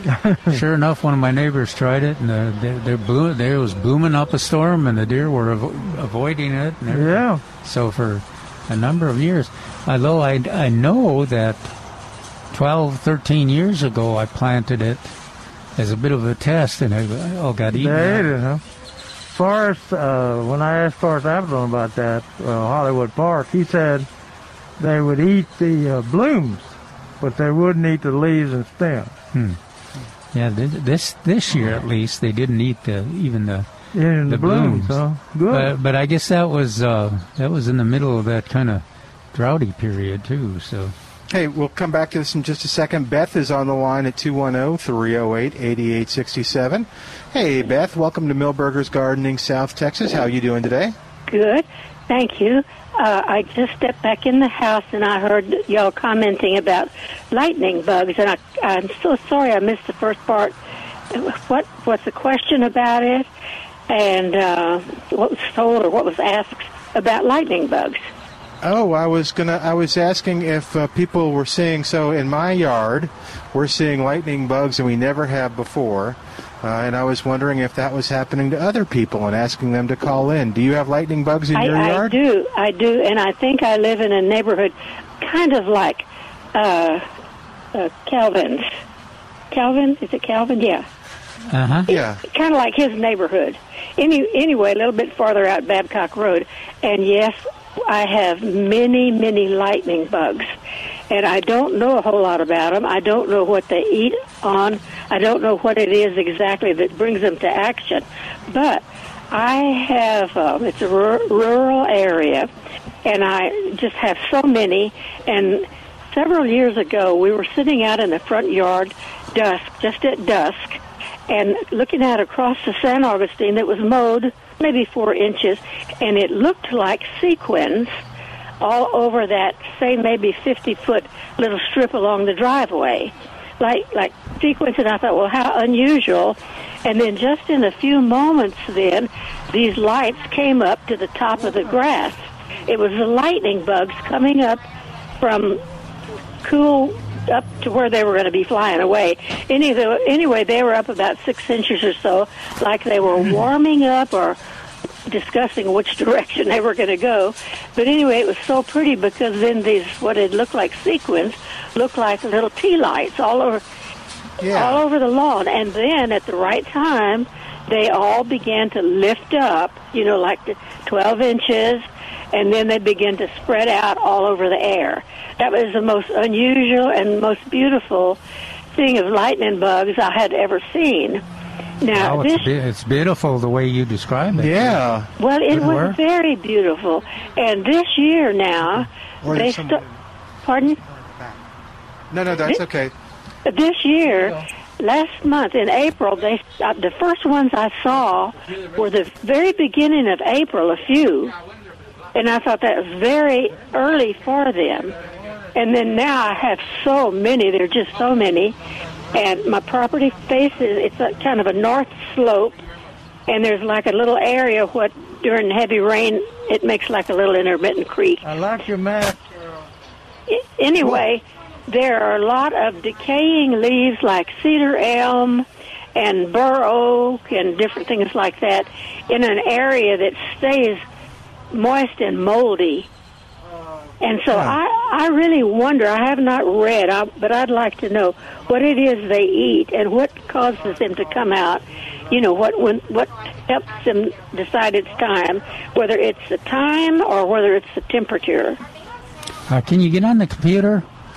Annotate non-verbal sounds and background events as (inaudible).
sure enough, one of my neighbors tried it, and uh, they they're blew, there was blooming up a storm, and the deer were avo- avoiding it. And everything. Yeah. So for a number of years, although I, I know that 12, 13 years ago, I planted it as a bit of a test, and it all got eaten. They up. ate it, huh? Forrest, uh, when I asked Forrest Appleton about that, uh, Hollywood Park, he said they would eat the uh, blooms, but they wouldn't eat the leaves and stems. Hmm. Yeah, thi- this this year at least they didn't eat the even the Yeah, and the blooms, huh? Good. But, but I guess that was uh, that was in the middle of that kind of droughty period too. So Hey, we'll come back to this in just a second. Beth is on the line at 210 308 8867. Hey, Beth, welcome to Millburgers Gardening, South Texas. How you doing today? Good. Thank you. Uh, I just stepped back in the house and I heard y'all commenting about lightning bugs, and I, I'm so sorry I missed the first part. What was the question about it, and uh, what was told or what was asked about lightning bugs? Oh, I was gonna. I was asking if uh, people were seeing. So in my yard, we're seeing lightning bugs, and we never have before. Uh, and I was wondering if that was happening to other people, and asking them to call in. Do you have lightning bugs in I, your I yard? do, I do, and I think I live in a neighborhood kind of like uh, uh, Calvin's. Calvin, is it Calvin? Yeah. uh huh. Yeah. kind of like his neighborhood. Any anyway, a little bit farther out Babcock Road, and yes, I have many many lightning bugs, and I don't know a whole lot about them. I don't know what they eat on. I don't know what it is exactly that brings them to action, but I have. Um, it's a rur- rural area, and I just have so many and. Several years ago, we were sitting out in the front yard, dusk, just at dusk, and looking out across the San Augustine that was mowed maybe four inches, and it looked like sequins all over that say maybe fifty foot little strip along the driveway. Like like sequins and I thought, well how unusual and then just in a few moments then these lights came up to the top of the grass. It was the lightning bugs coming up from cool up to where they were going to be flying away. Any of the, anyway, they were up about six inches or so, like they were warming up or discussing which (laughs) direction they were going to go. But anyway, it was so pretty because then these what had looked like sequins looked like little tea lights all over all over the lawn. And then at the right time, they all began to lift up, you know, like the 12 inches, and then they began to spread out all over the air. That was the most unusual and most beautiful thing of lightning bugs I had ever seen. Now Oh, this it's, be- it's beautiful the way you describe it. Yeah. well, it Good was work. very beautiful. And this year now, Or they there's some- st- pardon. No, no, that's okay. This year, last month in April, they uh, the first ones I saw were the very beginning of April, a few, and I thought that was very early for them. And then now I have so many. There are just so many, and my property faces it's a kind of a north slope, and there's like a little area what during heavy rain it makes like a little intermittent creek. I like your map. I- anyway, there are a lot of decaying leaves like cedar elm and bur oak and different things like that in an area that stays moist and moldy. And so I, I really wonder. I have not read, I, but I'd like to know what it is they eat and what causes them to come out. You know what when, what helps them decide it's time, whether it's the time or whether it's the temperature. Uh, can you get on the computer?